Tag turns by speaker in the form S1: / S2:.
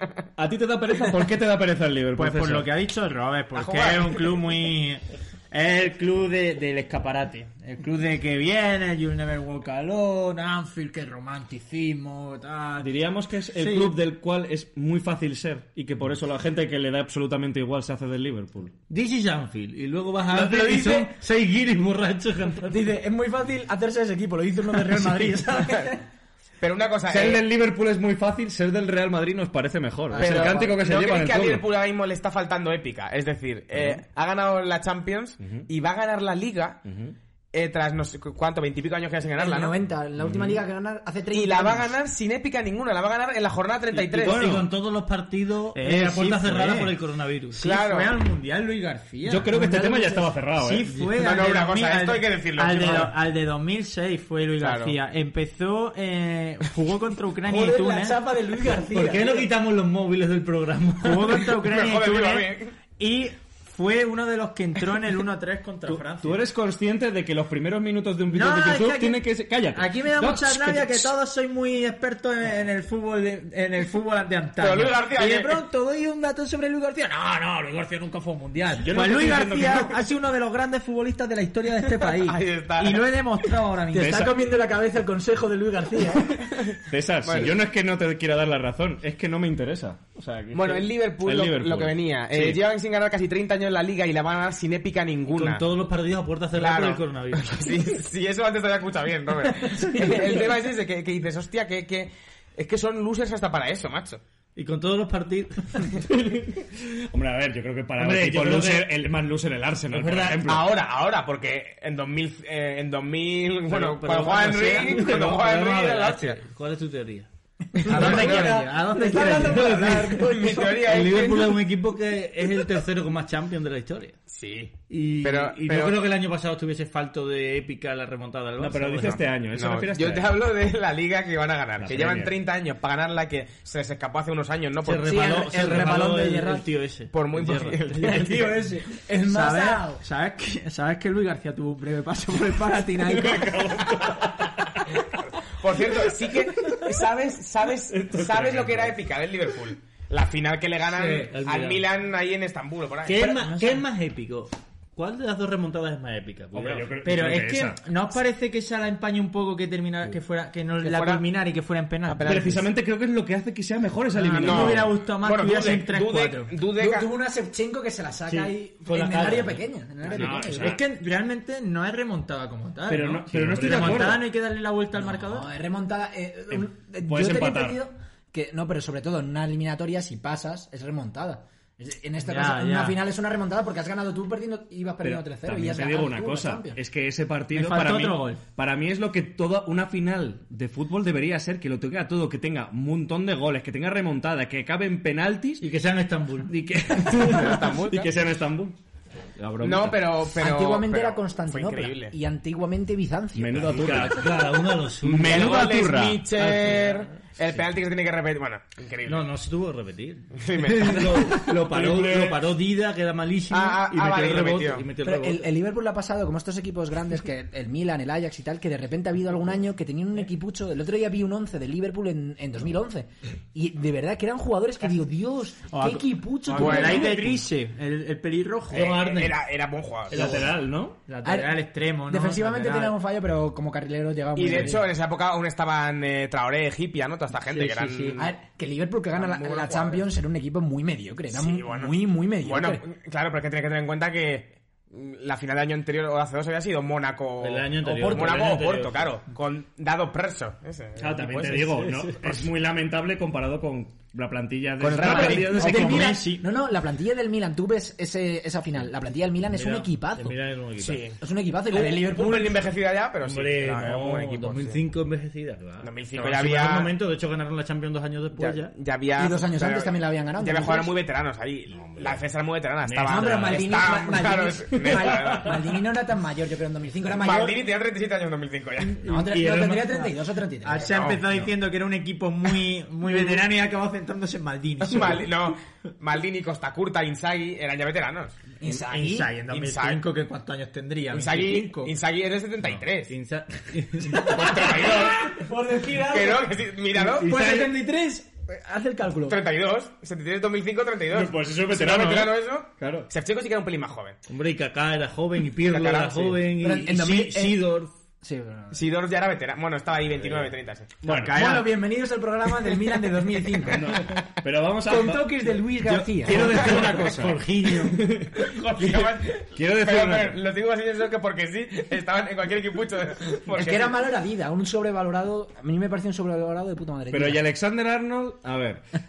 S1: ¿A ti te da pereza? ¿Por qué te da pereza el Liverpool?
S2: Pues por
S1: César?
S2: lo que ha dicho el Robert, porque
S3: jugar.
S2: es un club muy... Es el club de- del escaparate. El club de que viene, You'll Never Walk Alone, Anfield, que romanticismo, tal.
S1: Diríamos que es el
S2: Sí.
S1: club del cual es muy fácil ser y que por eso la gente que le da absolutamente igual se hace del Liverpool.
S4: This is Anfield. Y luego vas
S5: Lo
S4: a Anfield y
S5: dice-
S4: son seis guiris borrachos cantando.
S5: Dice, es muy fácil hacerse ese equipo, lo hizo uno de Real Madrid, ¿sabes?
S3: Pero una cosa.
S1: Ser
S3: eh,
S1: del Liverpool es muy fácil, ser del Real Madrid nos parece mejor. es el
S3: pero,
S1: cántico que se
S3: ¿no
S1: lleva en
S3: creéis
S1: el
S3: que al
S1: pueblo.
S3: Liverpool ahora mismo le está faltando épica? Es decir, eh, ha ganado la Champions y va a ganar la Liga eh, tras no sé cu- cuánto, veintipico años que ya sin
S5: En
S3: ganarla,
S5: el
S3: ¿no?
S5: 90, la
S4: Mm.
S5: última liga que ganan hace 30
S3: Y la va a
S5: años.
S3: ganar sin épica ninguna, la va a ganar en la jornada 33.
S4: Y con- y con todos los partidos
S2: Eh,
S4: eh, a
S2: sí
S4: puerta
S2: fue.
S4: cerrada por el coronavirus.
S2: Sí,
S3: Claro.
S2: fue al Mundial Luis García.
S1: Yo creo que este tema ya estaba cerrado,
S2: Sí,
S1: ¿eh?
S2: fue
S3: No,
S2: al
S3: no,
S2: de
S3: una cosa,
S2: 2000,
S3: esto hay
S2: al-
S3: que decirlo,
S2: Al de,
S3: chicos.
S2: do- al de 2006 fue Luis
S3: Claro.
S2: García. Empezó, eh, jugó contra Ucrania y ¿eh?
S5: Joder, la
S2: Túnez.
S5: chapa de Luis García.
S4: ¿Por qué no quitamos los móviles del programa?
S2: Jugó contra
S3: Me
S2: Ucrania y
S3: jode, me va
S2: Túnez.
S3: bien.
S2: Y fue uno de los que entró en el 1-3 contra
S1: Tú,
S2: Francia.
S1: tú eres consciente de que los primeros minutos de un vídeo
S2: No,
S1: de
S2: es
S1: YouTube
S2: que aquí-
S1: tienen que ser... Cállate.
S2: Aquí me da
S1: No,
S2: mucha
S1: sh-
S2: rabia que
S1: sh-
S2: todos sois muy expertos en, en el fútbol de, en el fútbol de antaño.
S3: Pero Luis García,
S2: y de
S3: ¿qué?
S2: pronto doy un dato sobre Luis García. No, no, Luis García nunca fue un mundial.
S1: Yo no
S2: pues
S1: te
S2: Luis
S1: estoy diciendo
S2: García
S1: que
S2: ha sido uno de los grandes futbolistas de la historia de este país.
S3: Ahí está.
S2: Y lo he demostrado ahora mismo.
S5: Te está comiendo la cabeza el consejo de Luis García. ¿eh?
S1: César,
S3: Bueno.
S1: si yo no es que no te quiera dar la razón, es que no me interesa. O sea, que es
S3: Bueno,
S1: que-
S3: el Liverpool,
S1: el
S3: lo,
S1: Liverpool.
S3: lo que venía. Eh,
S1: Sí.
S3: llevan sin ganar casi 30 años en la liga y la van a ganar sin épica ninguna.
S4: Con todos los partidos a puerta cerrada
S3: Claro.
S4: por el coronavirus.
S3: Sí, sí, eso antes te había escuchado bien, Robert. El, el tema es ese, que, que dices, hostia, que, que- es que son losers hasta para eso, macho.
S4: Y con todos los partidos.
S1: Hombre, a ver, yo creo que para
S4: Hombre,
S1: el equipo
S4: yo creo
S1: loser, el más loser el Arsenal,
S4: Es
S1: por
S4: verdad.
S1: ejemplo.
S3: Ahora, ahora, porque en 2000, eh, en 2000 bueno,
S4: Pero- pero
S3: cuando jugaba
S4: cuando sea-
S3: Henry,
S4: pero-
S3: cuando jugaba
S4: pero
S3: Henry
S4: vamos a
S3: era
S4: ver,
S3: la hostia.
S4: ¿Cuál es tu teoría?
S3: ¿A dónde
S4: ¿A
S3: quieres
S4: dónde-
S3: ir?
S4: ¿A dónde
S3: Está
S4: quieres
S3: hablando por
S4: ir?
S3: hablar, coño. Mi teoría es
S4: El
S3: que-
S4: Liverpool es un equipo que es el tercero con más champions de la historia.
S3: Sí.
S4: Y,
S3: Pero-
S4: y
S3: pero-
S4: yo creo que el año pasado estuviese falto de épica la remontada del Barça.
S1: No, pero dice este año, eso
S3: No,
S1: refiere a este
S3: yo te
S1: año.
S3: hablo de la liga que van a ganar,
S1: La
S3: que
S1: Premier.
S3: llevan 30 años para ganar la que se les escapó hace unos años, no
S4: Se
S3: por,
S5: re-
S4: repaló,
S5: el-
S4: se
S5: el
S4: repaló
S5: repalón de
S4: el-
S5: Gerrard.
S4: el tío ese.
S3: por muy
S4: El Gerrard.
S3: posible.
S5: El tío ese. El más
S2: ¿Sabes,
S5: ao.
S2: sabes que, ¿Sabes que Luis García tuvo un breve paso por el Panathinaikos?
S3: Por cierto, sí que sabes, sabes, sabes lo que era épica del Liverpool. La final que le ganan
S4: al
S3: al
S4: Milan.
S3: Milan ahí en Estambul o por ahí.
S4: ¿Qué, es más, qué es más épico? ¿Cuál de las dos remontadas es más épica?
S1: Hombre,
S4: Cuidado.
S1: yo creo-
S2: Pero
S1: yo creo
S2: es que,
S1: esa.
S2: ¿no os parece que esa la empaña un poco que terminara, que fuera, que no
S3: Que
S2: la
S3: fuera-
S2: culminara y que fuera en penal?
S1: Precisamente creo que es lo que hace que sea mejor esa
S2: Ah,
S1: eliminación.
S2: no me hubiera gustado más
S3: Bueno,
S2: que hubiese un
S3: Dudek, Dudek-
S2: 3-4.
S3: Dudek-
S5: Tuvo una Shevchenko que se la saca
S4: Sí,
S5: ahí
S4: con
S5: en
S4: la
S5: el
S4: cara.
S5: área pequeña. En el área
S1: No,
S5: pequeña.
S1: o sea,
S2: Es que realmente no es remontada como tal.
S1: Pero no- pero no estoy de
S2: remontada
S1: acuerdo.
S2: no hay que darle la vuelta al
S5: No,
S2: marcador.
S5: es remontada. eh,
S1: Em-
S5: un- eh,
S1: puedes
S5: yo tenía
S1: empatar.
S5: entendido que no, pero sobre todo en una eliminatoria, si pasas, es remontada. Es- En esta
S2: Ya,
S5: cosa, en
S2: ya.
S5: una final es una remontada porque has ganado tú perdiendo,
S1: Pero
S5: ibas perdiendo 3-0 y
S1: también
S5: has
S1: te
S5: ganado
S1: digo una
S5: tú la
S1: cosa,
S5: Champions.
S1: es que ese
S2: Me
S1: partido
S2: faltó
S1: para mí,
S2: otro gol.
S1: para mí es lo que toda una final de fútbol debería ser, que lo tenga todo, que tenga un montón de goles, que tenga remontada, que acabe en penaltis
S4: Y que sea en Estambul.
S1: y que,
S3: Estambul,
S1: y que sea en Estambul. La bromita.
S3: No, pero, pero
S5: antiguamente
S3: pero
S5: era
S3: Fue
S5: Constantinopla
S3: increíble.
S5: y antiguamente Bizancio.
S1: Menuda turra.
S4: Cada uno lo suyo.
S3: El
S1: Menuda
S3: gol de
S1: turra.
S3: Schmitzer,
S5: Ah,
S3: el penalti que se tiene que repetir, bueno, increíble.
S4: No, no se tuvo que repetir.
S3: Dime.
S4: lo, lo paró, lo paró Dida, que era malísimo,
S3: Ah, ah,
S4: y,
S3: ah,
S4: metió
S3: vale,
S4: el
S3: lo
S4: rebote,
S3: metió.
S4: y metió el
S5: Pero
S4: rebote.
S5: el, el Liverpool lo ha pasado como estos equipos grandes que el Milan, el Ajax y tal, que de repente ha habido algún año que tenían un equipucho. El otro día vi un 11 de Liverpool en, en 2011 y de verdad que eran jugadores que digo, Dios, qué equipucho.
S2: Como el
S3: Bueno.
S2: aire grise, el, el pelirrojo.
S3: Eh,
S4: Arne.
S3: era, era buen jugador.
S1: El lateral, ¿no?
S2: Lateral extremo, ¿no?
S5: Defensivamente
S2: Lateral.
S5: tenía un fallo, pero como carrilero llegaba muy
S3: Y de
S5: bien.
S3: hecho, en esa época aún estaban eh, Traoré, Hipia, ¿no? Toda esta gente
S2: Sí,
S3: que
S2: sí,
S3: eran...
S2: sí.
S5: A ver, que Liverpool que gana la,
S3: Muy buenos
S5: la
S3: jugadores.
S5: Champions era un equipo muy mediocre, era
S3: Sí,
S5: muy,
S3: bueno.
S5: muy, muy
S3: Bueno,
S5: mediocre.
S3: claro, pero es que tienes que tener en cuenta que mm, la final del año anterior o de hace dos había sido Mónaco
S4: El año anterior,
S3: o Porto,
S4: el año
S3: Mónaco o
S4: anterior,
S3: Porto,
S4: sí.
S3: claro, con dado preso. Ese,
S1: Claro,
S3: el
S1: también
S3: tipo
S1: te
S4: pues
S3: ese.
S1: digo, no, es muy lamentable comparado con la plantilla de
S3: Con el
S1: la
S3: Real
S5: Pero
S1: plantilla de
S5: del
S1: ese
S5: Milan-
S1: Messi.
S5: No, no, la plantilla del Milan, tú ves ese, esa final. La plantilla del Milan es un
S4: Mira,
S5: equipazo.
S4: mira, era un equipazo.
S3: Sí.
S5: Es un equipazo. Y la del
S3: Un
S5: Liverpool.
S3: pelín envejecida ya, pero sí.
S4: Hombre,
S3: era
S4: no,
S3: un buen equipo,
S4: 2005 envejecida, claro.
S3: 2005
S4: Pero
S3: ya
S4: en su
S3: había-
S4: mejor momento, de hecho ganaron la Champions dos años
S3: sí. Ya,
S4: después Pues ya.
S3: ya había...
S5: Y dos años antes también la habían ganado,
S3: Ya había
S5: entonces.
S3: jugadores muy veteranos ahí. La defensa era muy veterana. Estaba...
S5: No, pero Maldini,
S3: estaba-
S5: Ma-
S3: claro,
S5: Maldini-
S3: es-
S5: Mal- Maldini no era tan mayor, yo creo, en 2005 era mayor.
S3: Maldini tenía 37 años en 2005 ya.
S5: no, tre-
S4: y
S5: no,
S4: era
S5: tendría
S4: más-
S5: 32 o 33.
S2: Ah, se ha empezado diciendo que era un equipo muy, muy veterano y ha acabado centrándose en Maldini.
S3: Maldi- no, Maldini, Costa Curta, Inzaghi eran ya veteranos.
S5: Inzaghi.
S2: Inzaghi en 2005, que cuántos años tendría?
S3: Inzaghi,
S2: 25.
S3: Inzaghi es del 73.
S4: Insa-
S3: Pues 32.
S2: Por decir
S3: Que no, que sí, míralo.
S2: Pues 73,
S5: Ah,
S2: haz el cálculo.
S3: 32. 73, 2005, 32.
S1: Pues eso es
S3: Si no era
S1: veterano,
S3: veterano
S1: ¿eh?
S3: eso.
S1: Claro.
S3: Shevchenko sí que era un pelín más joven.
S4: Hombre, y Kaká era joven, y Pirlo
S3: Kaká,
S4: era
S3: sí.
S4: joven, y,
S5: Pero en
S4: y
S5: 2000, eh,
S4: Si- Sidorf.
S5: Sí, pero-
S3: Sidor ya era veterano. Bueno, estaba ahí 29, 30, sí.
S1: Bueno,
S2: Bueno,
S5: Bueno, bienvenidos al programa del Milan de 2005.
S1: pero vamos a...
S5: Con toques de Luis García.
S1: Quiero decir una cosa.
S3: Quiero,
S1: Quiero decir
S3: Pero,
S1: una-
S3: pero, lo digo así eso que porque sí, estaban en cualquier equipucho. Porque...
S5: Es que era malo la vida, un sobrevalorado. A mí me parece un sobrevalorado de puta madre.
S1: Pero
S5: Tío.
S1: y Alexander Arnold, a ver.